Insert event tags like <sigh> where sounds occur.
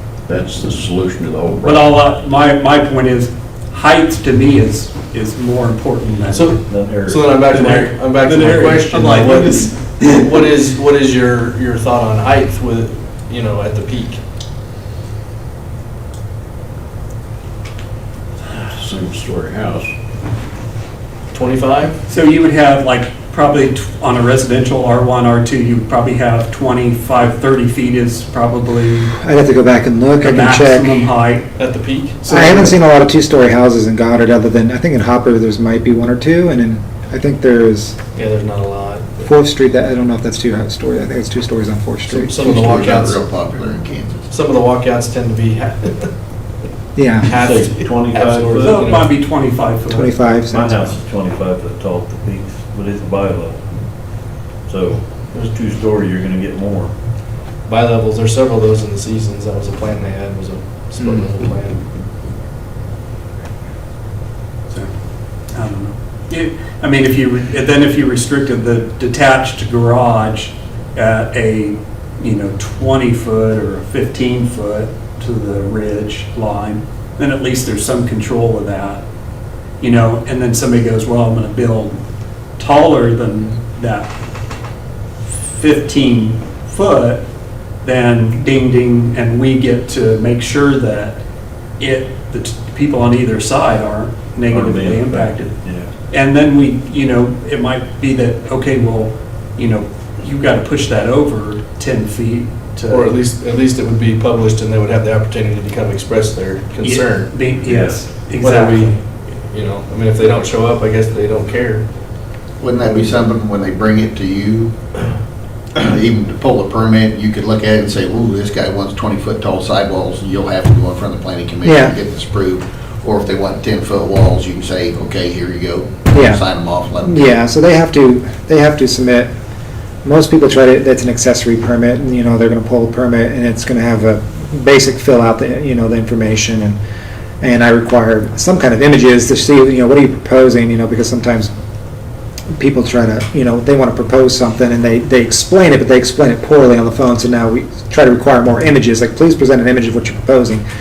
that's the solution to the whole But problem. all, I- my, my point is, height to me is, is more important than. So, Then area. So then I'm back to my, I'm back to Than my area. question. I'm like, What- what is- What is, what is your, your thought on height with, you know, at the peak? Single-story house. 25? So you would have like, probably t- on a residential R1, R2, you would probably have 25, 30 feet is probably I'd have to go back and look, I the can maximum check. height. At the peak? I haven't seen a lot of two-story houses in Goddard, other than, I think in Hopper, there's might be one or two, and in, I think there's Yeah, there's not a lot. Fourth Street, that, I don't know if that's two-story, I think it's two stories on Fourth Some Street. some of the Two-stories aren't walkouts, Real popular in Kansas. some of the walkouts tend to be <laughs> ha- Yeah, half. Say 25 half doors, foot. So you it know. might be 25 foot. twenty-five. My sounds- house is 25 foot tall at the peaks, but it's bylaw. So if it's two-story, you're gonna get more. Bi-levels, there's several of those in the seasons. That was a plan they had, was a split level plan. So, I don't know. It- I mean, if you, re- then if you restricted the detached garage at a, you know, 20-foot or a 15-foot to the ridge line, then at least there's some control of that, you know? And then somebody goes, well, I'm going to build taller than that 15-foot, then ding, ding, and we get to make sure that it, the t- people on either side aren't negatively impacted. Yeah. And then we, you know, it might be that, okay, well, you know, you've got to push that over 10 feet to. Or at least, at least it would be published and they would have the opportunity to come express their concern. Yeah, be- Yes, Whether we, exactly. You know, I mean, if they don't show up, I guess they don't care. Wouldn't that be something when they bring it to you, <clears throat> even to pull a permit, you could look at it and say, ooh, this guy wants twenty foot tall sidewalls, and you'll have to go in front of the planning commission Yeah. to get this approved. Or if they want ten foot walls, you can say, okay, here you go. Yeah. Sign them off, let them. Yeah, so they have to, they have to submit, most people try to, that's an accessory permit, and, you know, they're gonna pull a permit, and it's gonna have a basic fill out, the you know, the information, and, and I require some kind of images to see, you know, what are you proposing, you know, because sometimes people try to, you know, they wanna propose something, and they, they explain it, but they explain it poorly on the phone, so now we try to require more images, like, please present an image of what you're proposing,